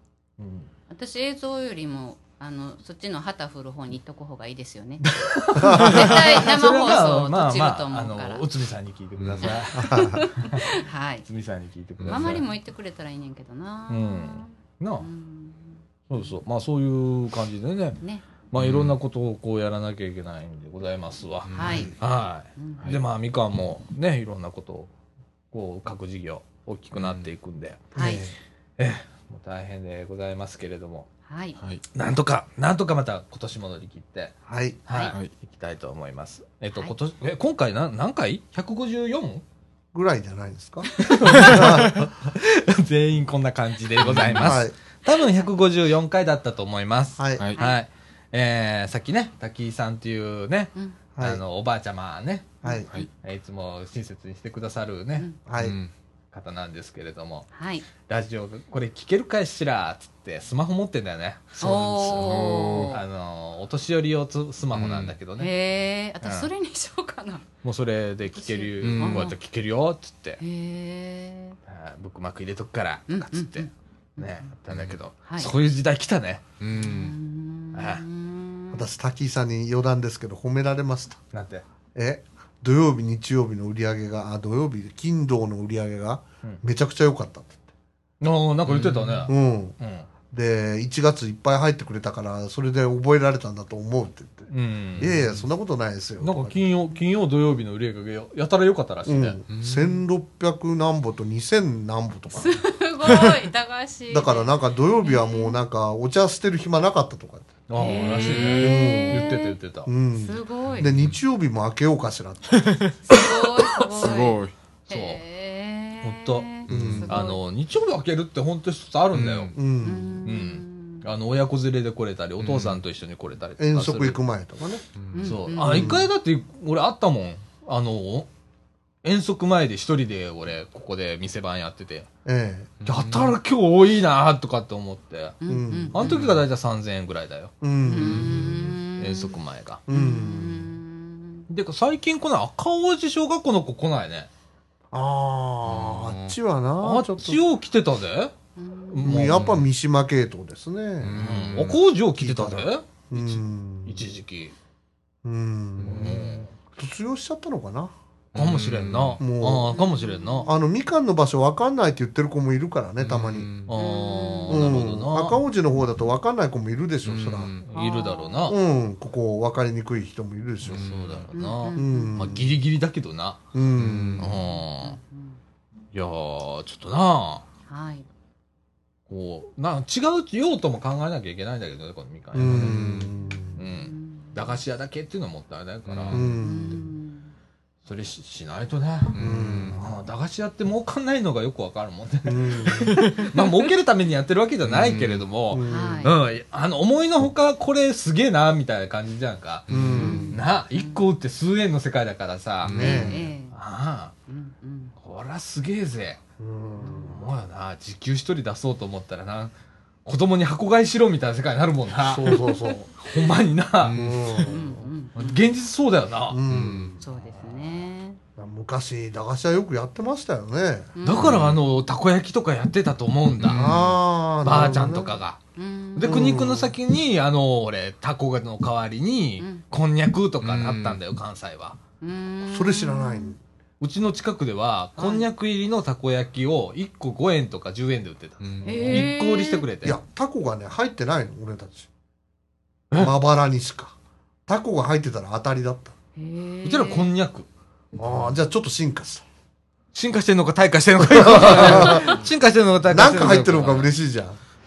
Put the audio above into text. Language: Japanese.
うん、私映像よりもあのそっちの旗振る方に行っとく方がいいですよね。絶対生放は送まあま落ちるとああ思うから。の内海さんに聞いてください、はい。内海さんに聞いてください。ママにも言ってくれたらいいねんけどな。うん。なあ、うん。そうそう。まあそういう感じでね。ね。まあいろんなことをこうやらなきゃいけないんでございますわ、はい。はい、うん。でまあみかんもねいろんなことをこう各事業大きくなっていくんで、はい。ええ。もう大変でございますけれどもはい。はい。なんとかなんとかまた今年も乗り切ってはい。はい、はい。い、きたいと思います。えっと、はい。今年え今回な何回？154? ぐらいじゃないですか？全員こんな感じでございます、はい。多分154回だったと思います。はい。はい。はい、えー、さっきね滝井さんっていうね、うん。はい。あのおばあちゃまね。はい。はい。えーいつも親切にしてくださるね、うん。はい。うん方なんですけれどもはい。ラジオこれ聞けるかしらっつってスマホ持ってんだよね。おーあのお年寄り用つスマホなんだけどね、へえ私それにしようかな。もうそれで聞ける、うん。こうやって聞けるよっつって、へえブックマーク入れとくからっつって、うんねやったんだけど、はい。そういう時代来たね。ううん。私、滝井さんに余談ですけど、褒められました。なんて？え？土曜日、日曜日の売り上げが、あ、土曜日、金土の売り上げがうん、めちゃくちゃ良かったってあーなんか言ってたね言って。うん。うんで、1月いっぱい入ってくれたから、それで覚えられたんだと思うって言って。うんいやいや、そんなことないですよ。なんか金曜金曜土曜日の売り上げがややたら良かったらしいね、うん、1600何歩と2000何歩とか。すごい駄菓子だからなんか土曜日はもうなんかお茶捨てる暇なかったとかって。ああらしいね。言ってた言ってた、うん。すごい。で、日曜日も開けようかしら。って。すごい。すすごい。そう。へー。ほんと。うん。あの日曜日開けるって本当一つあるんだよ、う。うん。んあの親子連れで来れたりお父さんと一緒に来れたりとかする。遠足行く前とかね。うんそう、うん。あ一回だって俺あったもん。あの遠足前で一人で俺ここで店番やっててえやたら今日多いなとかって思ってうんうんあの時が大体3000円ぐらいだよえ。う。うんん遠足前がう。うんんで最近来ない赤王子小学校の子来ないねああ、あっちはあな、ちょっっちを来てたぜうんもうと。やっぱ三島系統ですね。うん赤王子を来てたぜうん。一時期う。うんん卒業しちゃったのかな。かもしれん。なあもう。あかもしれんな。あの、みかんの場所わかんないって言ってる子もいるからね、たまに。ああうん。なるほどな。赤王子の方だとわかんない子もいるでしょ、そら。いるだろうな。うん、ここ分かりにくい人もいるでしょ。そうだろうな。うん。うん。まあギリギリだけどな。う。うん。んいうんやーちょっとな。はい。こうな違う用途も考えなきゃいけないんだけどねこのみかんうん。うん。駄菓子屋だけっていうのはもったいないから。う。うんんそれししないとね。うん。あー駄菓子屋って儲かんないのがよくわかるもんね。うん。まあ儲けるためにやってるわけじゃないけれどもはい。うん。あの思いのほかこれすげえなみたいな感じじゃんか。うん。な1個売って数円の世界だからさ。ねえ。えああうん。うんこりゃすげえぜ。うん。思うよな時給一人出そうと思ったらな子供に箱買いしろみたいな世界になるもんな。そうそうそう。ほんまにな、ううん。ん。うん現実そうだよな、うん。そうですね。昔、駄菓子屋よくやってましたよね。だからあのたこ焼きとかやってたと思うんだ、ああ、ばあちゃんとかが、うん。で苦肉の先にあの俺タコの代わりに、うん。こんにゃくとかなったんだよ、関西は。うん。それ知らない。うちの近くではこんにゃく入りのたこ焼きを1個5円とか10円で売ってた、へー。1個売りしてくれて。いや、タコがね、入ってないの、俺たち。え？まばらにしか。タコが入ってたら当たりだった。うちらこんにゃく。ああ、じゃあちょっと進化した。進化してんのか退化してんのか。進化してんのか退化なんしてんのか。か入ってるのか嬉しいじゃん。